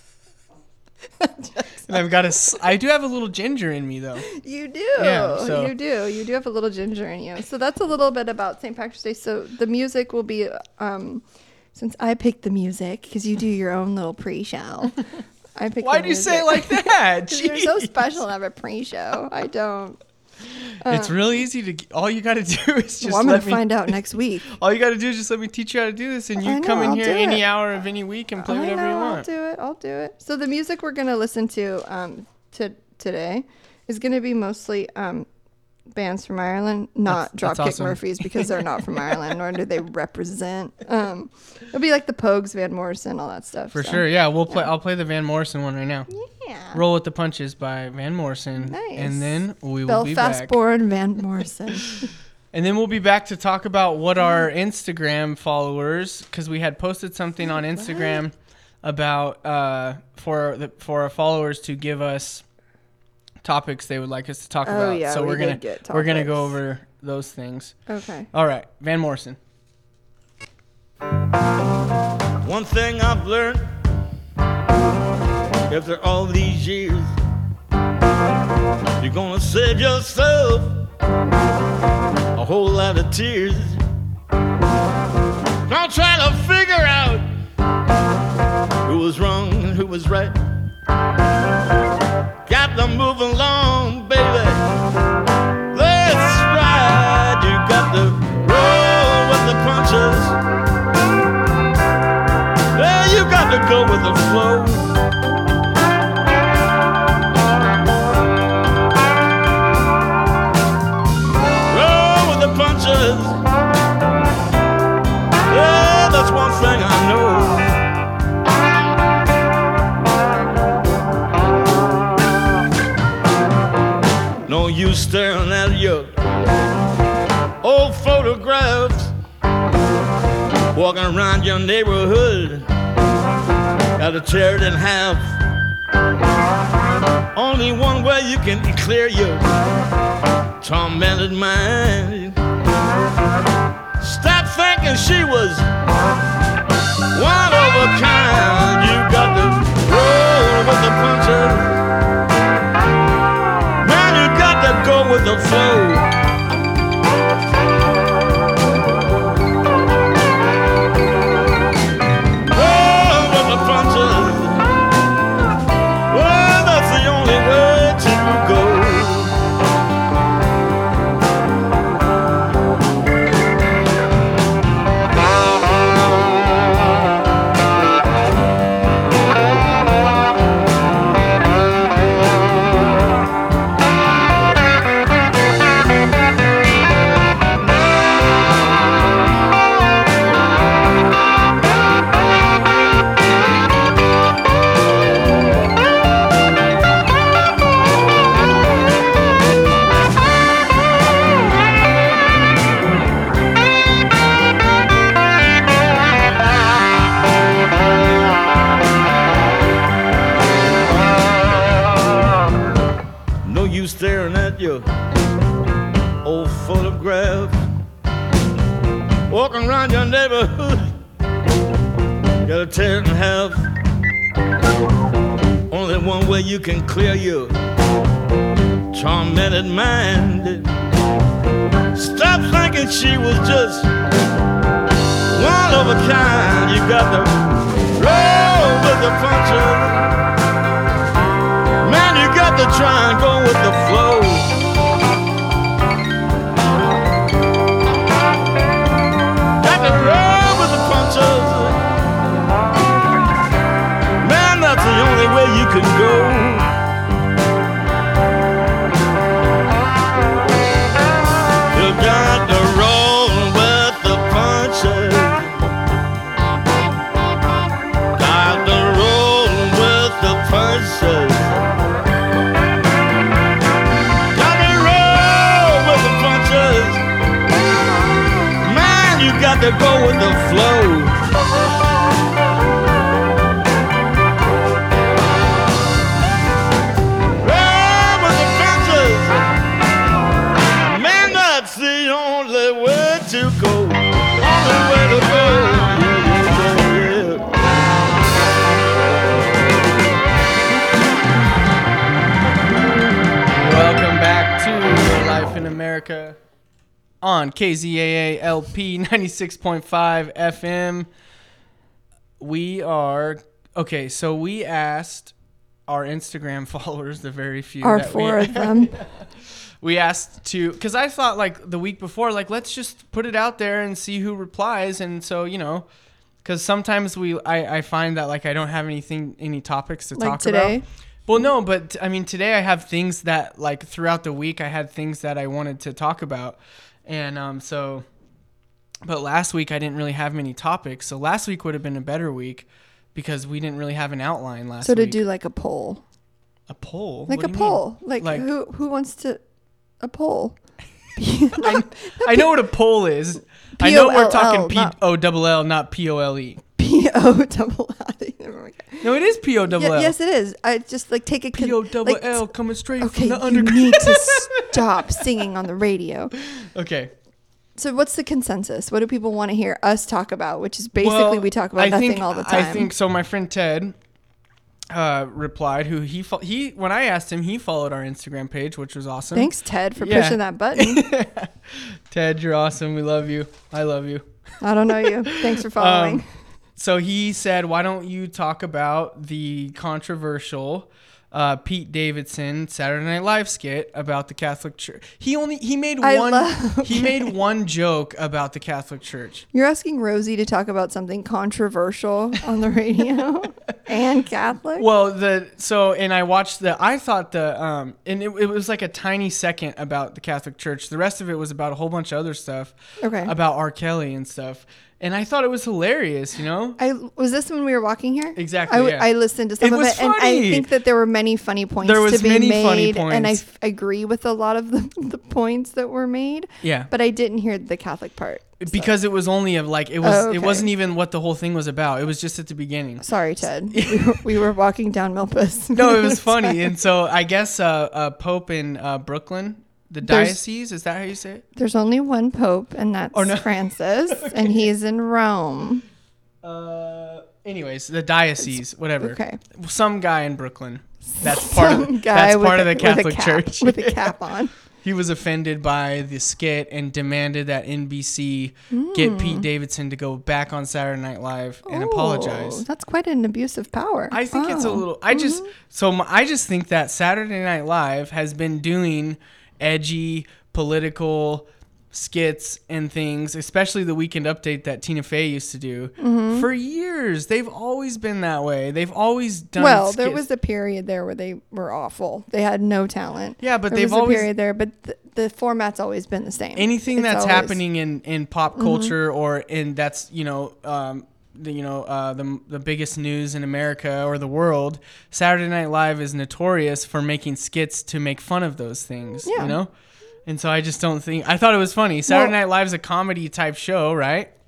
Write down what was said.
and I've got a. s- I do have a little ginger in me though. You do. Yeah, so- You do. You do have a little ginger in you. So that's a little bit about St. Patrick's Day. So the music will be, um, since I picked the music, because you do your own little pre show, I pick. Why the do you say it music. like that? 'Cause You're so Jeez. special and have a pre-show. I don't. It's really easy to. g- All you got to do is just uh, well, I'm gonna let me. find out next week. all you got to do is just let me teach you how to do this, and you I come know, in I'll here do any it. hour of any week and play Oh, I whatever you know, want. I'll do it. I'll do it. So the music we're gonna listen to um to today is gonna be mostly um bands from Ireland, not That's- that's Dropkick awesome. Murphys because they're not from Ireland, nor do they represent. Um, it'll be like the Pogues, Van Morrison, all that stuff. For so. sure, yeah. We'll play. I'll play the Van Morrison one right now. Yeah. Roll with the punches by Van Morrison, Nice. and then we will be Belfast back. born Van Morrison. And then we'll be back to talk about what our Instagram followers, because we had posted Oh, something on Instagram about uh, for the, for our followers to give us topics they would like us to talk Oh, about. yeah, so we are did gonna get we're gonna go topics. over those things. okay. All right, Van Morrison. One thing I've learned after all these years, you're gonna save yourself a whole lot of tears. Don't try to figure out who was wrong and who was right. Got to move along, baby. Let's ride. You got to roll with the punches. Yeah, you got to go with the flow. Roll with the punches. Yeah, that's one thing I know. No use staring at your old photographs. Walking around your neighborhood, got to tear it in half. Only one way you can clear your tormented mind. Stop thinking she was one of a kind. You got to roll with the punches. Man, you got to go with the flow. Roll with the punches. Well, that's the only way to go. No use staring at your old photograph. Walking around your neighborhood, got a tear in half. Only one way you can clear your tormented mind. Stop thinking she was just one of a kind. You got to roll with the punches. Man, you got to try and go with the flow. Got to roll with the punches. Man, that's the only way you can go. You got to roll with the punches. Got to roll with the punches. Gotta roll with the punches. Man, you got to go with the flow. Roll with the punches. Man, that's the only way to go. Only way to go. Yeah. Welcome back to Life in America on KZAA LP 96.5 FM. We are okay, so we asked our Instagram followers, the very few Are that four we, of them. we asked to because I thought like the week before, like let's just put it out there and see who replies. And so you know, because sometimes we I, I find that like I don't have anything any topics to Like talk today? about. Well, no, but I mean today I have things that like throughout the week I had things that I wanted to talk about, and um so. But last week I didn't really have many topics, so last week would have been a better week because we didn't really have an outline last So to week. do like a poll, a poll, What like a do you mean? poll, like, Like- who who wants to a poll? I know what a poll is. I know we're talking P P-O-L-L, O double L, not P O L E. P O double L. No, it is P O double Yeah, L. yes, it is. I just like take a con- P O double like, L coming straight Okay, from the you underground. need to stop singing on the radio. Okay. So, what's the consensus? What do people want to hear us talk about? Which is basically Well, we talk about I nothing think- all the time. I think so. My friend Ted uh, replied, who he fo- he when I asked him, he followed our Instagram page, which was awesome. Thanks, Ted, for Yeah. pushing that button. Ted. You're awesome. We love you. I love you. I don't know you. Thanks for following. Um, so he said, "Why don't you talk about the controversial uh, Pete Davidson Saturday Night Live skit about the Catholic Church?" He only he made I one love- he made one joke about the Catholic Church. You're asking Rosie to talk about something controversial on the radio and Catholic. Well, the so and I watched the I thought the um and it, it was like a tiny second about the Catholic Church. The rest of it was about a whole bunch of other stuff. Okay. About R. Kelly and stuff, and I thought it was hilarious. You know. I was this when we were walking here. Exactly, I, w- yeah. I listened to some It of was it, and I funny. think that there were many funny points There was to be many made, funny and I points. f- agree with a lot of the, the points that were made. Yeah. but I didn't hear the Catholic part. so- Oh, because it was only of like it was okay. it wasn't even what the whole thing was about. It was just at the beginning. sorry, Ted, we, were, we were walking down Milpas. No, it was funny. And so I guess uh, uh, Pope in uh, Brooklyn, the There's- diocese, is that how you say it? There's only one pope, and that's Oh, no. Francis, and he's in Rome. Uh, anyways, the diocese, whatever. okay. Some guy in Brooklyn. That's part of Some the, that's with part of a- the with a Catholic cap- Church. with a cap on. he was offended by the skit and demanded that NBC get Hmm. Pete Davidson to go back on Saturday Night Live and Ooh, apologize. That's quite an abuse of power. I think it's a Oh. little. I just so my, I just think that Saturday Night Live has been doing edgy political skits and things, especially the Weekend Update that Tina Fey used to do Mm-hmm. for years. They've always been that way. They've always done. Well, there skits. was a period there where they were awful. They had no talent. Yeah, but There they've was a always- period there, but th- the format's always been the same. anything It's that's always- Mm-hmm. happening in in pop culture or in that's you know um the, you know uh, the the biggest news in America or the world. Saturday Night Live is notorious for making skits to make fun of those things. Yeah. You know, and so I just don't think I thought it was funny. Saturday Well- Night Live's a comedy type show, right?